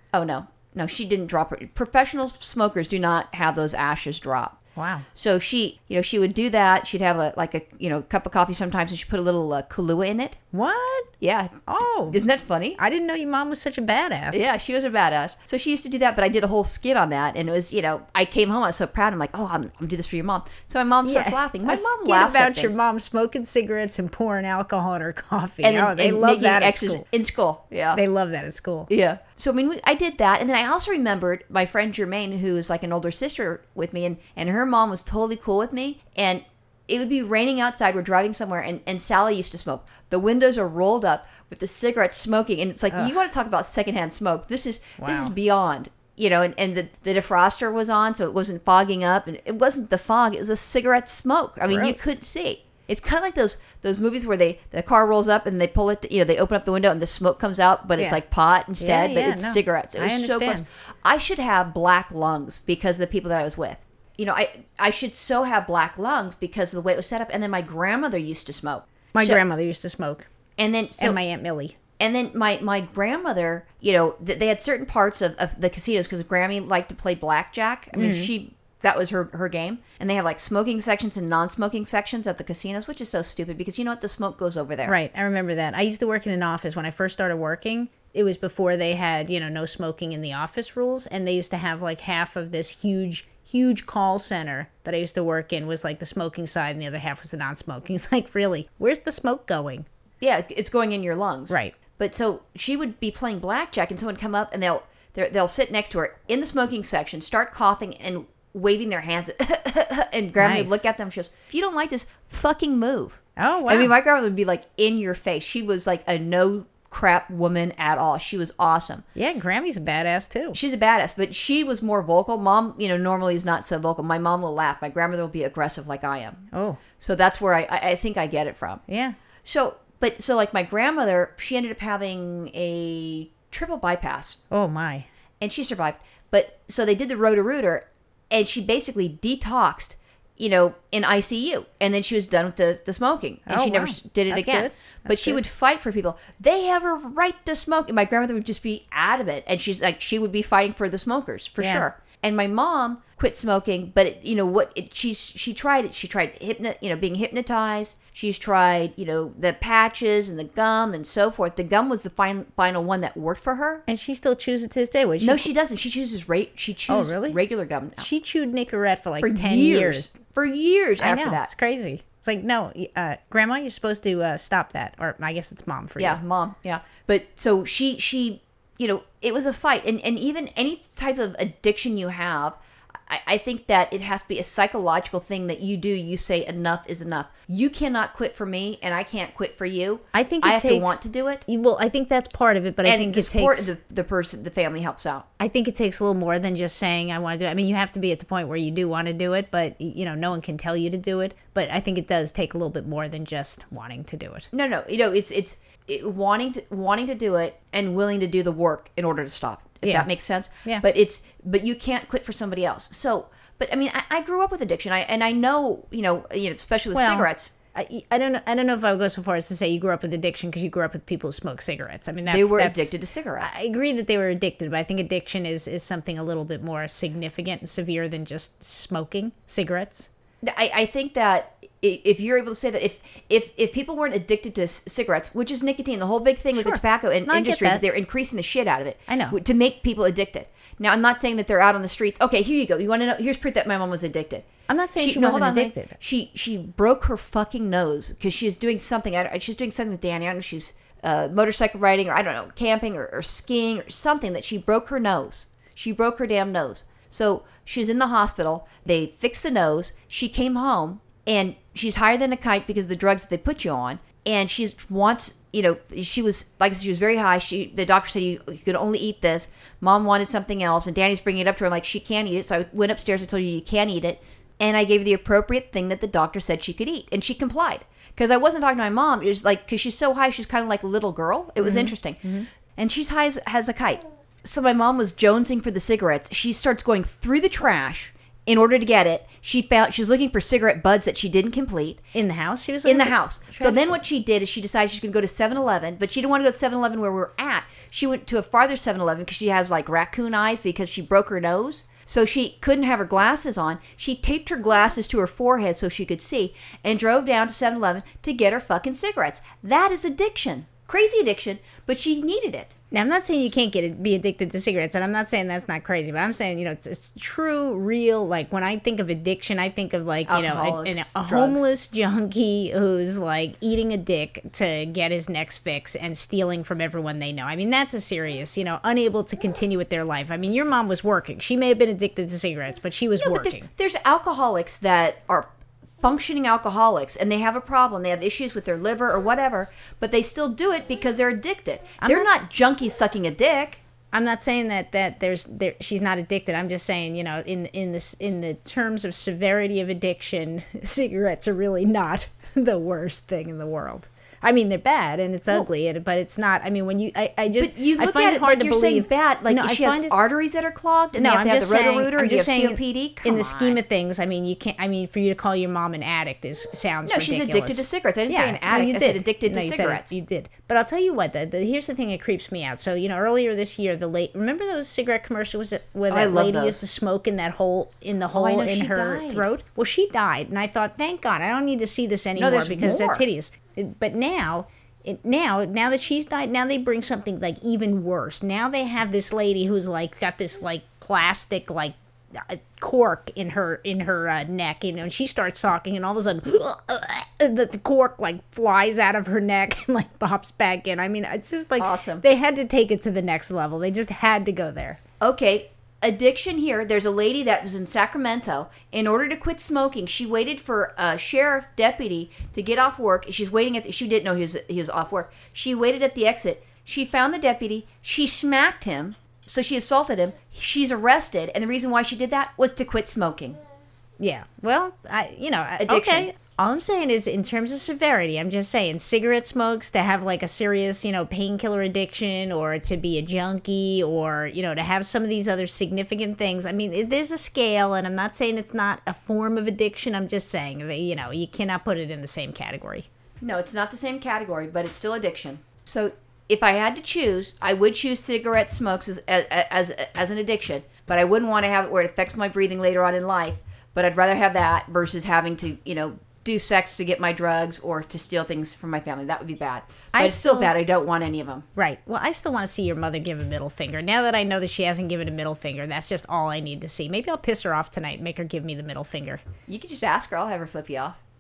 Oh no, no, she didn't drop her. Professional smokers do not have those ashes drop. Wow. So she, you know, she would do that. She'd have a like a you know cup of coffee sometimes, and she put a little uh, Kahlua in it. What? Yeah, Oh, isn't that funny? I didn't know your mom was such a badass. Yeah, she was a badass. So she used to do that, but I did a whole skit on that, and it was you know I came home, I was so proud. I'm like, oh, I'm, I'm gonna do this for your mom. So my mom starts Yeah. laughing. A My mom skit laughs about at your things. mom smoking cigarettes and pouring alcohol in her coffee. and then oh, they and love making that at exercise- school. in school. Yeah, They love that at school. Yeah. So I mean, we, I did that, and then I also remembered my friend Jermaine, who is like an older sister with me, and and her mom was totally cool with me. And it would be raining outside. We're driving somewhere, and and Sally used to smoke. The windows are rolled up with the cigarettes smoking, and it's like you want to talk about secondhand smoke. This is this is Wow. beyond. You know, and, and the, the defroster was on, so it wasn't fogging up, and it wasn't the fog; it was the cigarette smoke. I mean, you Gross. could see. It's kind of like those those movies where they the car rolls up and they pull it. You know, they open up the window and the smoke comes out, but it's Yeah. like pot and dead, Yeah, but yeah, it's no. cigarettes. It I was so gross. understand. I should have black lungs because of the people that I was with. You know, I I should so have black lungs because of the way it was set up. And then my grandmother used to smoke. My So- grandmother used to smoke, And then so and my aunt Millie. and then my my grandmother, you know, th- they had certain parts of, of the casinos because Grammy liked to play blackjack. I mean, Mm-hmm. she that was her her game, and they have like smoking sections and non-smoking sections at the casinos, which is so stupid because you know what, the smoke goes over there. Right, I remember that. I used to work in an office when I first started working. It was before they had you know no smoking in the office rules, and they used to have like half of this huge huge call center that I used to work in was like the smoking side, and the other half was the non-smoking. It's like really, where's the smoke going? Yeah, it's going in your lungs. Right. But so she would be playing blackjack, and someone come up and they'll they're- they'll sit next to her in the smoking section, start coughing and waving their hands, and Grammy would Nice. look at them. She goes, "If you don't like this, fucking move." Oh wow! I mean, my grandmother would be like in your face. She was like a no crap woman at all. She was awesome. yeah, Grammy's a badass too. She's a badass, but she was more vocal. Mom, you know, normally is not so vocal. My mom will laugh. My grandmother will be aggressive like I am. Oh So that's where I, I, I think I get it from. yeah, So, but so like my grandmother, she ended up having a triple bypass oh my, and she survived. But so they did the roto rooter and she basically detoxed you know, in ICU, and then she was done with the, the smoking, and Oh, she never wow. s- did it That's again. good. But That's she good. would fight for people. They have a right to smoke, and my grandmother would just be adamant, and she's like, she would be fighting for the smokers for Yeah. sure. And my mom quit smoking, but it, you know what? It, she's she tried it. She tried hypno, you know, being hypnotized. She's tried, you know, the patches and the gum and so forth. The gum was the final final one that worked for her. And she still chews it to this day. Would she? No, she doesn't. She chooses rate. She chooses Oh, really? regular gum now. she chewed Nicorette for like For ten years, years. for years I after know. that. It's crazy. It's like no, y- uh, Grandma, you're supposed to uh, stop that. Or I guess it's mom for yeah you. mom yeah but so she she you know it was a fight and and even any type of addiction you have I, I think that it has to be a psychological thing that you do you say enough is enough you cannot quit for me and i can't quit for you I think i it have to takes- want to do it You- Well, I think that's part of it, but I and think the it support takes. of the, the person the family helps out I think it takes a little more than just saying I want to do it. I mean, you have to be at the point where you do want to do it, but y- you know, no one can tell you to do it. But I think it does take a little bit more than just wanting to do it. no no you know it's it's it, wanting to wanting to do it and willing to do the work in order to stop if Yeah. that makes sense Yeah. but it's but you can't quit for somebody else so but i mean i, I grew up with addiction i and i know you know you know especially with Well, cigarettes I, I don't know. I don't know if I would go so far as to say you grew up with addiction because you grew up with people who smoke cigarettes. I mean, that's, they were that's- addicted to cigarettes I agree that they were addicted, but I think addiction is is something a little bit more significant and severe than just smoking cigarettes. I, I think that i- if you're able to say that if if if people weren't addicted to c- cigarettes which is nicotine the whole big thing with the Sure. tobacco and No, I get industry that. they're increasing the shit out of it I know. w- to make people addicted now i'm not saying that they're out on the streets okay here you go you want to know here's proof that my mom was addicted I'm not saying she, no, wasn't hold on, like, addicted. she she broke her fucking nose because she was doing something. I don't, she's doing something with Danny. I don't know. if She's uh, motorcycle riding or I don't know, camping or, or skiing or something. That she broke her nose. She broke her damn nose. So she was in the hospital. They fixed the nose. She came home and she's higher than a kite because of the drugs that they put you on. And she wants, you know, she was like I said, she was very high. She the doctor said you, you could only eat this. Mom wanted something else, and Danny's bringing it up to her like she can't eat it. So I went upstairs and told you you can't eat it and I gave her the appropriate thing that the doctor said she could eat, and she complied. Because I wasn't talking to my mom, it was like because she's so high, she's kind of like a little girl. It was interesting, and she's high as, as a kite. So my mom was jonesing for the cigarettes. She starts going through the trash in order to get it. She found she's looking for cigarette buds that she didn't complete In the house, she was in the addicted? house. So then what she did is she decided she's going to go to 7-Eleven, but she didn't want to go to 7-Eleven where we're at. She went to a farther 7-Eleven because she has like raccoon eyes because she broke her nose. So she couldn't have her glasses on. She taped her glasses to her forehead so she could see and drove down to 7-Eleven to get her fucking cigarettes. That is addiction. Crazy addiction, but she needed it. Now, I'm not saying you can't get be addicted to cigarettes, and I'm not saying that's not crazy, but I'm saying you know it's, it's true, real. Like when I think of addiction, I think of like you know a- an- Alcoholics, a, drugs. homeless junkie who's like eating a dick to get his next fix and stealing from everyone they know. I mean, that's a serious, you know, unable to continue with their life. I mean, your mom was working; she may have been addicted to cigarettes, but she was No, but working. there's, there's alcoholics that are functioning alcoholics and they have a problem. They have issues with their liver or whatever, but they still do it because they're addicted. they're not not, junkies sucking a dick. I'm not saying that that there's there she's not addicted. I'm just saying you know in in this in the terms of severity of addiction, cigarettes are really not the worst thing in the world. I mean they're bad and it's ugly, and, but it's not. I mean when you I, I just But you I look find at it it hard like to you're saying believe bad. Like no, I she has find it- arteries that are clogged and no, they have I'm to have just the roto saying. rooter I'm and you just have saying. COPD. Come in the on. scheme of things, I mean, you can't. I mean, for you to call your mom an addict is sounds. No, she's ridiculous. addicted to cigarettes. I didn't say an no, addict. you I said did. addicted No, to you said it- cigarettes. you did. But I'll tell you what. The, the, here's the thing that creeps me out. So you know, earlier this year, the late remember those cigarette commercials that- where Oh, I that love lady those. Oh, used to smoke in that hole in the hole I know, in she her died. throat. Well, she died, and I thought, thank God, I don't need to see this anymore there's because that's more. hideous. It- But now. It, now, now that she's died, now they bring something like even worse. Now they have this lady who's like got this like plastic like a cork in her in her uh, neck, you know, and she starts talking, and all of a sudden, the, the cork like flies out of her neck and like pops back in. I mean, it's just like Awesome. They had to take it to the next level. They just had to go there. okay addiction here there's a lady that was in sacramento in order to quit smoking she waited for a sheriff deputy to get off work she's waiting at the, she didn't know he was, he was off work she waited at the exit she found the deputy she smacked him so she assaulted him she's arrested and the reason why she did that was to quit smoking Yeah. Well, I you know I- Addiction. okay. All I'm saying is, in terms of severity, I'm just saying cigarette smokes to have like a serious, you know, painkiller addiction or to be a junkie or, you know, to have some of these other significant things. I mean, it- there's a scale, and I'm not saying it's not a form of addiction. I'm just saying that, you know, you cannot put it in the same category. No, it's not the same category, but it's still addiction. So if I had to choose, I would choose cigarette smokes as as as, as an addiction, but I wouldn't want to have it where it affects my breathing later on in life. But I'd rather have that versus having to, you know, do sex to get my drugs or to steal things from my family. That would be bad. But I it's still still- bad. I don't want any of them. Right. Well, I still want to see your mother give a middle finger. Now that I know that she hasn't given a middle finger, that's just all I need to see. Maybe I'll piss her off tonight and make her give me the middle finger. You could just ask her. I'll have her flip you off.